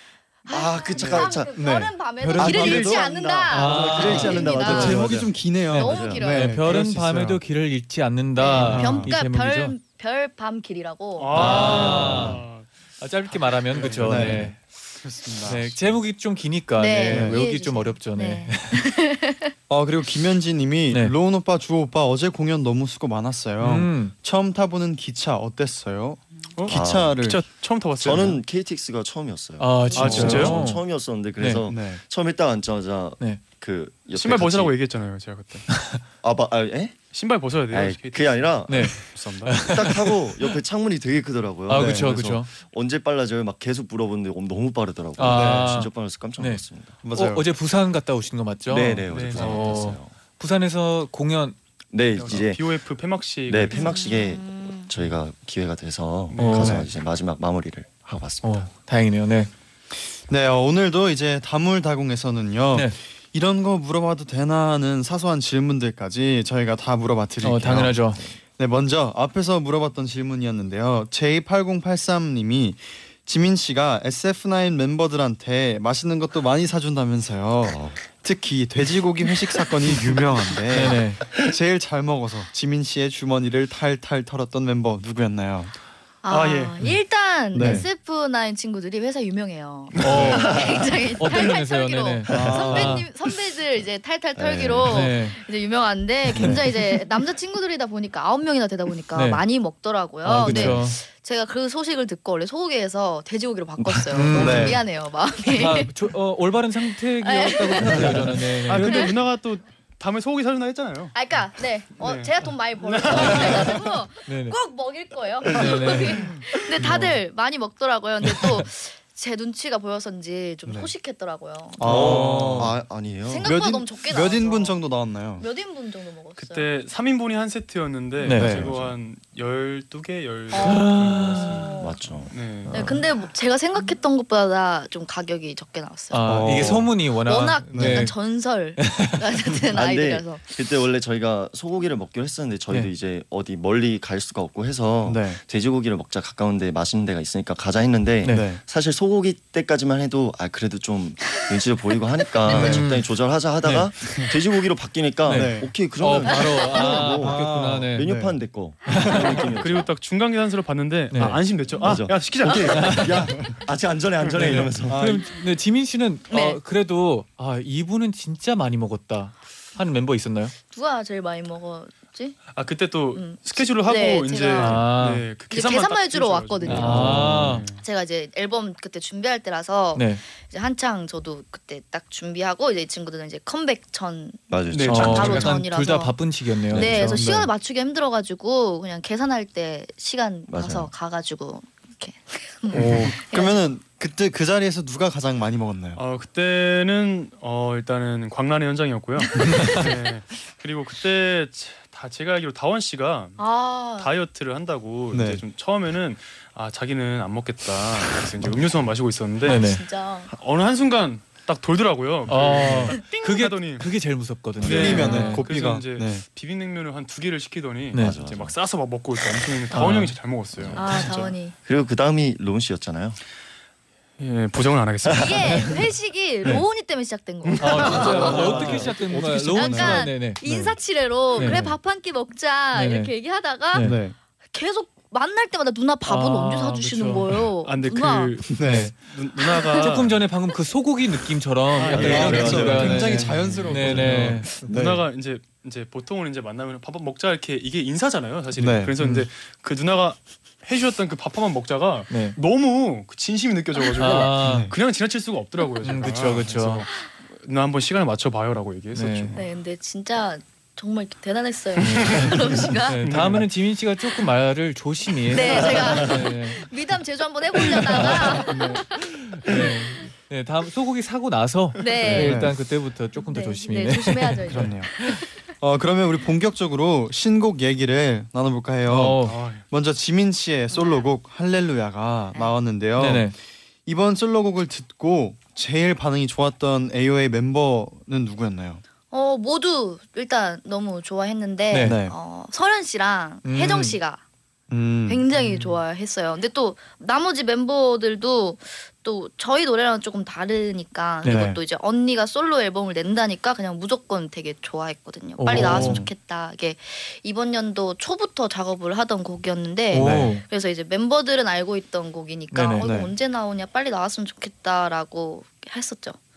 각 아그 잠깐 아, 네, 자. 그 네. 별은 밤에도 별은 길을 밤에도 잃지 않는다. 아, 길을 잃지 않는다, 맞아요. 입니다. 제- 제목이 맞아요. 좀 기네요. 너무 맞아요. 길어요. 네. 네, 그럴 별은 수 밤에도 있어요. 길을 잃지 않는다. 네, 별- 이 그러니까 제목이죠? 별 별밤 길이라고. 아. 아, 짧게 말하면 그렇죠. 네. 네. 그렇습니다. 네, 제목이 좀 기니까 네, 네. 이해해 외우기 주세요. 좀 어렵죠. 네. 어 그리고 김현진님이 네. 로운 오빠, 주호 오빠 어제 공연 너무 수고 많았어요. 음. 처음 타보는 기차 어땠어요? 어? 기차를 진짜 처음 타봤어요. 저는 KTX가 처음이었어요. 아, 진짜요? 아, 진짜요? 저는 처음이었었는데 그래서 네. 처음에 딱 앉자마자 네. 그 옆에 신발 같이- 벗으라고 얘기했잖아요 제가 그때. 아바 아 에? 신발 벗어야 돼요. 아니, 예. KTX. 그게 아니라 네. 죄송합니다. 딱 하고 옆에 창문이 되게 크더라고요. 아, 네, 그렇죠. 그래서 그렇죠. 언제 빨라져요? 막 계속 물어보는데 엄- 너무 빠르더라고요. 아. 네, 진짜 빨라서 깜짝 네. 놀랐습니다. 맞아요. 어, 제 부산 갔다 오신 거 맞죠? 네네 네, 어제 네. 어. 부산이었어요. 부산에서 공연 네 이제 BOF 어, 폐막식. 네 폐막식에 음. 저희가 기회가 돼서 네. 가서 네. 이제 마지막 마무리를 하고 왔습니다. 어, 다행이네요. 네. 네 어, 오늘도 이제 다물다공에서는요 네. 이런 거 물어봐도 되나 하는 사소한 질문들까지 저희가 다 물어봐 드릴게요. 어, 당연하죠. 네 먼저 앞에서 물어봤던 질문이었는데요. J8083님이 지민 씨가 SF9 멤버들한테 맛있는 것도 많이 사준다면서요. 어, 특히 돼지고기 회식 사건이 네, 유명한데 네. 제일 잘 먹어서 지민 씨의 주머니를 탈탈 털었던 멤버 누구였나요? 아, 아, 예. 일단 네. SF9 친구들이 회사 유명해요. 어. 굉장히 어떤 탈탈 면에서요? 털기로 그러니까 네네. 아. 선배님 선배들 이제 탈탈 털기로 네. 이제 유명한데 굉장히 이제 남자 친구들이다 보니까 아홉 명이나 되다 보니까 네. 많이 먹더라고요. 아, 근데 그렇죠. 제가 그 소식을 듣고 원래 소고기에서 돼지고기로 바꿨어요. 음, 너무 네. 미안해요 마음이. 아, 저, 어, 올바른 선택이었다고 생각해요, 저는. 네, 네. 아 근데 누나가 또 다음에 소고기 사준다 했잖아요. 아, 그러니까 네, 어, 네. 제가 돈 많이 벌어서 그래가지고 네, 네. 꼭 먹일 거예요. 네. 근데 다들 많이 먹더라고요. 근데 또 제 눈치가 보여서인지 좀 네. 소식했더라고요. 어. 아 아니에요. 생각보다 너무 적게 몇 나와서. 인분 정도 나왔나요? 몇 인분 정도 먹었어요? 그때 3인분이 한 세트였는데 네. 그거 한 12개 10. 아. 맞죠. 네. 네, 근데 뭐 제가 생각했던 것보다 좀 가격이 적게 나왔어요. 아, 이게 소문이 워낙, 워낙 네. 약간 전설 같은 아, 근데 아이들이라서. 그때 원래 저희가 소고기를 먹기로 했었는데 저희도 네. 이제 어디 멀리 갈 수가 없고 해서 네. 돼지고기를 먹자 가까운데 맛있는 데가 있으니까 가자 했는데 네. 사실 소고기 때까지만 해도 아 그래도 좀 눈치도 보이고 하니까 네. 적당히 조절하자 하다가 돼지고기로 바뀌니까 네. 오케이 그 어, 정도면 바로 아, 아, 뭐. 바뀌었구나. 네. 메뉴판 내 거. 그리고 딱 중간 계산서를 봤는데 아. 네. 아, 안심됐죠. 아, 맞아. 야 시키자. 야 아직 안전해 안전해 네. 이러면서 그럼 네, 지민 씨는 네. 어, 그래도 아 이분은 진짜 많이 먹었다 하는 멤버 있었나요? 누가 제일 많이 먹었지? 먹었지? 아 그때 또 음. 스케줄을 하고 네, 이제 제가- 네, 그 이제 계산만 계산만 딱 해주러 해줘가지고. 왔거든요. 아. 제가 이제 앨범 그때 준비할 때라서 네. 이제 한창 저도 그때 딱 준비하고 이제 이 친구들은 이제 컴백 전 맞아요. 네, 저- 장- 바로 어, 약간 전이라서. 둘 다 바쁜 시기였네요. 네, 그죠? 그래서 시간을 맞추기 힘들어가지고 그냥 계산할 때 시간 맞아요. 봐서 가가지고 음. 네. 오. 그러면은 그때 그 자리에서 누가 가장 많이 먹었나요? 아, 어 그때는 어 일단은 광란의 현장이었고요. 네. 그리고 그때 제- 다 제가 알기로 다원 씨가 아 다이어트를 한다고 네. 이제 좀 처음에는 아 자기는 안 먹겠다. 그래서 이제 음료수만 마시고 있었는데 네네. 진짜 어느 한 순간 딱 돌더라고요. 어, 띵 그게 하더니 그게 제일 무섭거든요. 네. 풀리면은 네. 고삐가 그래서 이제 네. 비빔냉면을 한 두 개를 시키더니 네. 이제 막 싸서 막 먹고 이렇게 엄청 했는데 아. 다원 형이 진짜 잘 먹었어요. 아 진짜. 다원이 그리고 그 다음이 로운 씨였잖아요. 예 보정은 안 하겠습니다. 이게 그 회식이 로운이 때문에 시작된 거예요. 아 진짜 어떻게 시작된 거야? 로운 어떻게 시작된 거야? 씨가 약간 네네. 인사치레로 네. 그래 밥 한 끼 먹자 네네. 이렇게 얘기하다가 네. 네. 계속 만날 때마다 누나 밥은 아, 언제 사주시는 그쵸. 거예요? 아 근데 그 누나 네. 누- 누나가 조금 전에 방금 그 소고기 느낌처럼 약간 네, 이런 맞아요. 느낌이가 굉장히 네네. 자연스러웠거든요. 네네. 누나가 이제 이제 보통은 이제 만나면 밥 한 번 먹자 이렇게 이게 인사잖아요 사실. 네. 은 그래서 근데 음. 그 누나가 해주셨던 그 밥 한 번 먹자가 네. 너무 그 진심이 느껴져가지고 아 그냥 지나칠 수가 없더라고요. 제가. 아, 음, 아, 그쵸, 그쵸. 그래서 누나 한 번 시간을 맞춰봐요라고 얘기했었죠. 네. 네 근데 진짜 정말 대단했어요. 로운 씨가 네, 다음에는 지민 씨가 조금 말을 조심히. 네, 제가. 네, 미담 제조 한번 아, 해보려다가 음. 네. 네, 다음 소고기 사고 나서 네, 네. 일단 그때부터 조금 더 네, 조심히. 네, 네. 조심해야죠. 이제. 그렇네요. 어 그러면 우리 본격적으로 신곡 얘기를 나눠볼까 해요. 어, 아, 먼저 지민 씨의 솔로곡 할렐루야가 네. 나왔는데요. 네네. 이번 솔로곡을 듣고 제일 반응이 좋았던 AOA 멤버는 누구였나요? 어 모두 일단 너무 좋아했는데 네. 네. 어, 설현 씨랑 음. 혜정 씨가 음. 굉장히 좋아했어요. 근데 또 나머지 멤버들도 또 저희 노래랑 조금 다르니까 네. 그리고 또 이제 언니가 솔로 앨범을 낸다니까 그냥 무조건 되게 좋아했거든요. 빨리 오. 나왔으면 좋겠다. 이게 이번 연도 초부터 작업을 하던 곡이었는데 오. 네. 그래서 이제 멤버들은 알고 있던 곡이니까 네네. 어, 이거 네. 언제 나오냐 빨리 나왔으면 좋겠다라고 했었죠.